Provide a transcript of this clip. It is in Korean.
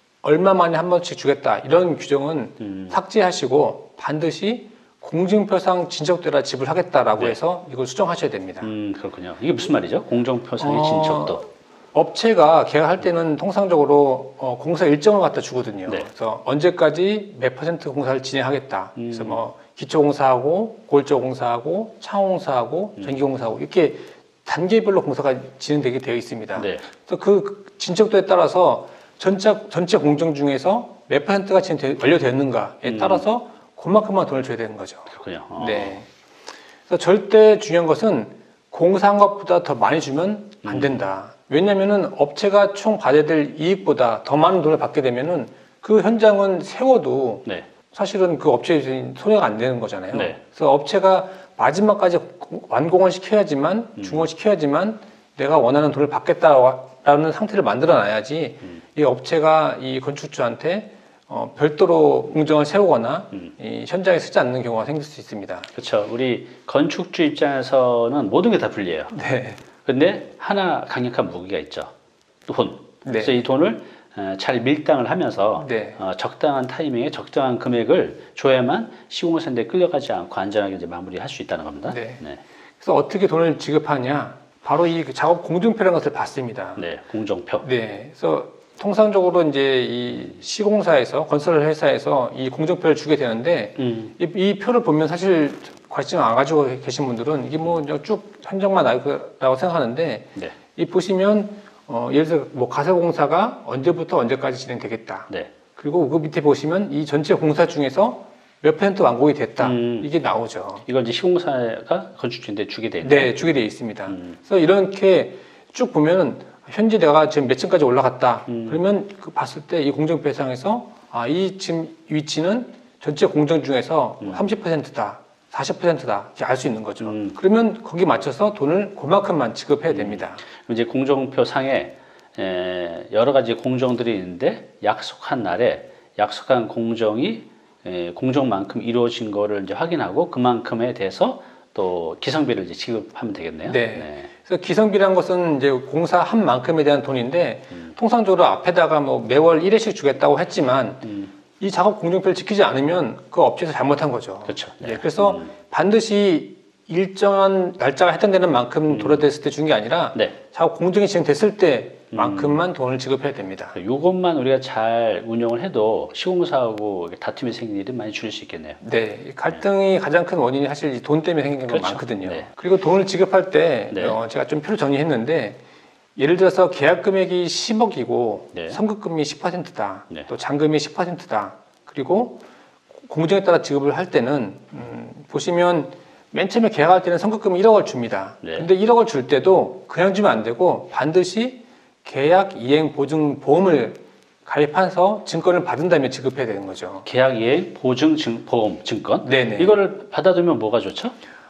얼마 만에 한 번씩 주겠다 이런 규정은 음. 삭제하시고 반드시 공증표상 진척되라 지불하겠다라고 네. 해서 이걸 수정하셔야 됩니다. 음 그렇군요. 이게 무슨 말이죠? 공정표상의 어, 진척도. 업체가 계약할 때는 통상적으로 어, 공사 일정을 갖다 주거든요. 네. 그래서 언제까지 몇 퍼센트 공사를 진행하겠다. 음. 그래서 뭐 기초공사하고 골조공사하고 창공사하고 음. 전기공사하고 이렇게 단계별로 공사가 진행되게 되어 있습니다. 네. 그래서 그 진척도에 따라서 전체 전체 공정 중에서 몇 퍼센트가 진행 완료됐는가에 음. 따라서 그만큼만 돈을 줘야 되는 거죠. 그렇군요. 어. 네. 그래서 절대 중요한 것은 공사한 것보다 더 많이 주면 안 음. 된다. 왜냐면은 업체가 총 받아야 될 이익보다 더 많은 돈을 받게 되면은 그 현장은 세워도 네. 사실은 그 업체에 손해가 안 되는 거잖아요. 네. 그래서 업체가 마지막까지 완공을 시켜야지만 음. 중공을 시켜야지만 내가 원하는 돈을 받겠다라는 상태를 만들어 놔야지 음. 이 업체가 이 건축주한테 어, 별도로 공정을 세우거나 음. 이 현장에 쓰지 않는 경우가 생길 수 있습니다. 그렇죠. 우리 건축주 입장에서는 모든 게 다 불리해요. 네. 근데 하나 강력한 무기가 있죠. 돈. 네. 그래서 이 돈을 어, 잘 밀당을 하면서 네. 어, 적당한 타이밍에 적당한 금액을 줘야만 시공사인데 끌려가지 않고 안전하게 이제 마무리할 수 있다는 겁니다. 네. 네. 그래서 어떻게 돈을 지급하냐? 바로 이 작업 공증표라는 것을 봤습니다. 네. 공정표. 네. 그래서 통상적으로 이제 이 시공사에서 건설 회사에서 이 공정표를 주게 되는데 음. 이, 이 표를 보면 사실 관심 안 가지고 계신 분들은 이게 뭐쭉 현장만 알고라고 생각하는데 네. 이 보시면 어, 예를 들어 뭐 가설공사가 언제부터 언제까지 진행되겠다. 네. 그리고 그 밑에 보시면 이 전체 공사 중에서 몇 퍼센트 완공이 됐다. 음. 이게 나오죠. 이걸 이제 시공사가 건축주인데 주게 되는 네, 주게 되어 있습니다. 음. 그래서 이렇게 쭉 보면은 현재 내가 지금 몇 층까지 올라갔다. 음. 그러면 그 봤을 때 이 공정배상에서 아, 이 지금 위치는 전체 공정 중에서 음. 30%다. 40%다. 이렇게 알 수 있는 거죠. 음. 그러면 거기 맞춰서 돈을 그만큼만 지급해야 됩니다. 이제 공정표 상에 에, 여러 가지 공정들이 있는데 약속한 날에 약속한 공정이 에, 공정만큼 이루어진 거를 이제 확인하고 그만큼에 대해서 또 기성비를 이제 지급하면 되겠네요. 네. 그래서 기성비란 것은 이제 공사 한 만큼에 대한 돈인데 통상적으로 앞에다가 뭐 매월 1회씩 주겠다고 했지만 음, 이 작업 공정표를 지키지 않으면 그 업체에서 잘못한 거죠. 그렇죠. 네, 그래서 음. 반드시 일정한 날짜가 해당되는 만큼 도래됐을 때 준 게 아니라 네. 작업 공정이 진행됐을 때 만큼만 음. 돈을 지급해야 됩니다. 이것만 우리가 잘 운영을 해도 시공사하고 다툼이 생기는 일은 많이 줄일 수 있겠네요. 네, 이 갈등이 가장 큰 원인이 사실 이돈 때문에 생기는 경우가 그렇죠. 많거든요. 네. 그리고 돈을 지급할 때 네. 어, 제가 좀 표를 정리했는데 예를 들어서 계약 금액이 10억이고 네. 선급금이 10%다. 네. 또 잔금이 10%다. 그리고 공정에 따라 지급을 할 때는 음, 보시면 맨 처음에 계약할 때는 선급금 1억을 줍니다. 네. 근데 1억을 줄 때도 그냥 주면 안 되고 반드시 계약 이행 보증 보험을 가입해서 증권을 받은 다음에 지급해야 되는 거죠. 계약 이행 보증 증, 보험 증권 네네. 이거를 받아두면 뭐가 좋죠?